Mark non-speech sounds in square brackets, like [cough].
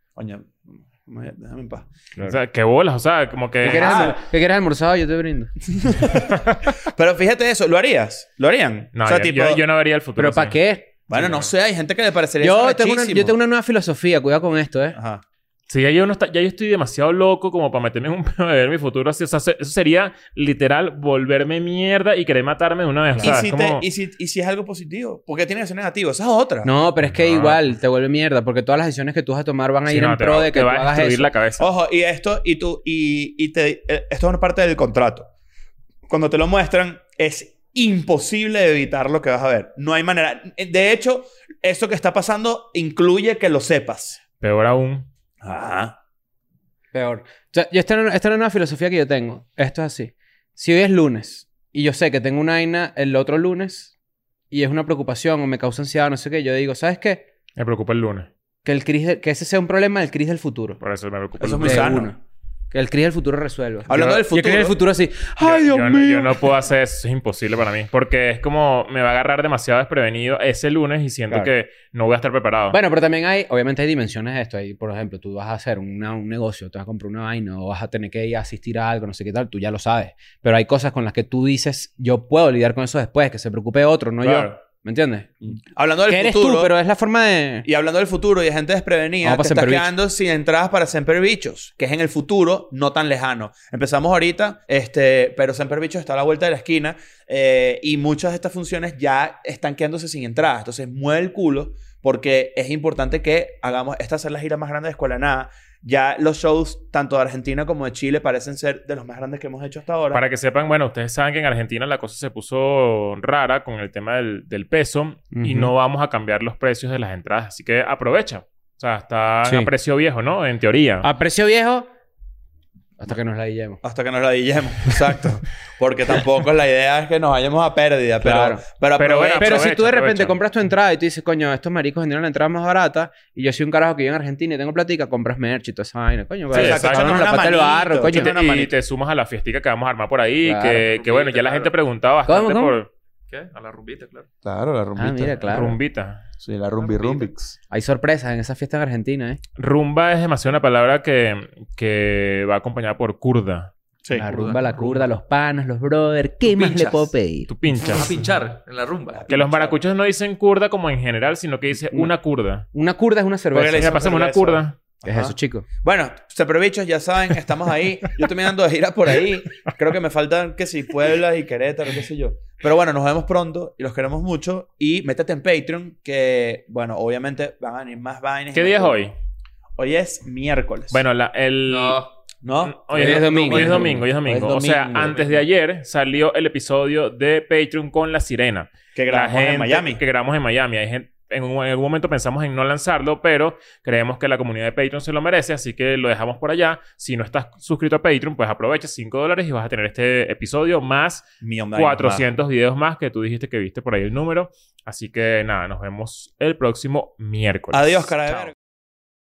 Coño. me- Déjame en paz. O sea, qué bolas, o sea, como ¿Qué que... quieres, Ah. almor- ¿Qué quieres almorzado? Yo te brindo. Pero fíjate eso, ¿lo harías? ¿Lo harían? No, o sea, yo, tipo, yo- yo no vería el futuro. ¿Pero para sí. qué? bueno, no sé, hay gente que le parecería Yo eso tengo, una, rechísimo. yo tengo una nueva filosofía. Cuidado con esto, Ah, ¿eh? Ajá. Sí, ya yo, no está- ya yo estoy demasiado loco como para meterme en un [laughs] pedo de ver mi futuro así. O sea, se- eso sería literal volverme mierda y querer matarme de una vez. O sea, ¿Y, si es como... te- y, si, y si es algo positivo? ¿Por qué tiene que ser negativo? Esa es otra. No, pero es que No. igual te vuelve mierda. Porque todas las decisiones que tú vas a tomar van a ah. Sí, ir no, en te pro va- de te que tú va a hagas destruir eso. Oh. la cabeza. Ojo, y esto, y tú, y, y te, eh, esto es una parte del contrato. Cuando te lo muestran, es imposible evitar lo que vas a ver. No hay manera. De hecho, eso que está pasando incluye que lo sepas. Peor aún. Ajá. Peor. O sea, yo esta, era- esta era una filosofía que yo tengo. Esto es así. Si hoy es lunes y yo sé que tengo una vaina el otro lunes y es una preocupación o me causa ansiedad o no sé qué, yo digo, ¿sabes qué? Me preocupa el lunes. Que, el cris de- que ese sea un problema del cris del futuro. Por eso me preocupa el Eso es muy lunes. De sano. una. Que el cris del futuro resuelva. Hablando del Yo- Y Ah, el futuro. cris del futuro así. ¡Ay, yo, Dios yo no, mío! yo no puedo hacer eso. Eso es imposible para mí. Porque es como... Me va a agarrar demasiado desprevenido ese lunes y siento Claro. que no voy a estar preparado. Bueno, pero también hay, obviamente hay dimensiones de esto. Hay, por ejemplo, tú vas a hacer una- un negocio, te vas a comprar una vaina o vas a tener que ir a asistir a algo, no sé qué tal, tú ya lo sabes. Pero hay cosas con las que tú dices, yo puedo lidiar con eso después, que se preocupe otro, no Claro. yo. ¿Me entiendes? Hablando Que del eres futuro. tú, pero es la forma de... Y hablando del futuro y de gente desprevenida Vamos que para está Semper quedando sin entradas para Semper Bichos, que es en el futuro no tan lejano. Empezamos ahorita, este, pero Semper Bichos está a la vuelta de la esquina eh, y muchas de estas funciones ya están quedándose sin entradas. Entonces, mueve el culo porque es importante que hagamos esta ser la gira más grande de Escuela de Nada. Ya los shows, tanto de Argentina como de Chile, parecen ser de los más grandes que hemos hecho hasta ahora. Para que sepan, bueno, ustedes saben que en Argentina la cosa se puso rara con el tema del, del peso y Ujú. no vamos a cambiar los precios de las entradas. Así que aprovecha. O sea, está Sí. Ah, a precio viejo, ¿no? En teoría. A precio viejo, hasta que nos la guillemos. Hasta que nos la dillemos, exacto. Porque tampoco la idea es que nos vayamos a pérdida, pero, Claro. pero, Pero bueno, aprovecha. Pero si tú de aprovecha. repente compras tu entrada y tú dices, coño, estos maricos vendieron la entrada más barata y yo soy un carajo que vivo en Argentina y tengo platica, compras merch y toda esa vaina. Coño, vale, exacto. sacándonos la Una pata del manito, barro, y, coño. una te, y manito. te sumas a la fiestica que vamos a armar por ahí. Claro, que, que bueno, ya la claro. gente preguntaba bastante ¿Cómo, cómo? por ¿Qué? A la rumbita, claro. Claro, la Ah, mira, claro. rumbita. Sí, la rumbi rumbix. Hay sorpresas en esa fiesta en Argentina, ¿eh? Rumba es demasiado una palabra que, que va acompañada por kurda. Sí. la curda, rumba, la rumba. curda, los panos, los brothers. ¿Qué Tú más le pinchas. puedo pedir? Tú Vas a pinchas. pinchar en la rumba. que los maracuchos no dicen kurda como en general, sino que dice Una- una kurda. Una curda Mm. es una cerveza. Porque le- Le pasamos una kurda. ¿Qué es Ajá. eso, chico? Bueno, Seprebichos, ya saben, estamos ahí. Yo estoy mirando de gira por ahí. Creo que me faltan, que si Puebla y Querétaro, qué sé yo. Pero bueno, nos vemos pronto y los queremos mucho. Y métete en Patreon, que, bueno, obviamente van a venir más vainas. ¿Qué día es hoy? Hoy es miércoles. Bueno, la, el... No. ¿no? Hoy es, domingo. Hoy es domingo, hoy es domingo. Hoy es O sea, domingo. antes de ayer salió el episodio de Patreon con La Sirena. Que La grabamos en Miami. Que grabamos en Miami. Hay gente, en, un- en algún momento pensamos en no lanzarlo, pero creemos que la comunidad de Patreon se lo merece, así que lo dejamos por allá. Si no estás suscrito a Patreon, pues aprovecha 5 dólares y vas a tener este episodio más Millón de años más. 400 videos más que tú dijiste que viste por ahí el número. Así que nada, nos vemos el próximo miércoles. Adiós, cara de Chao. verga.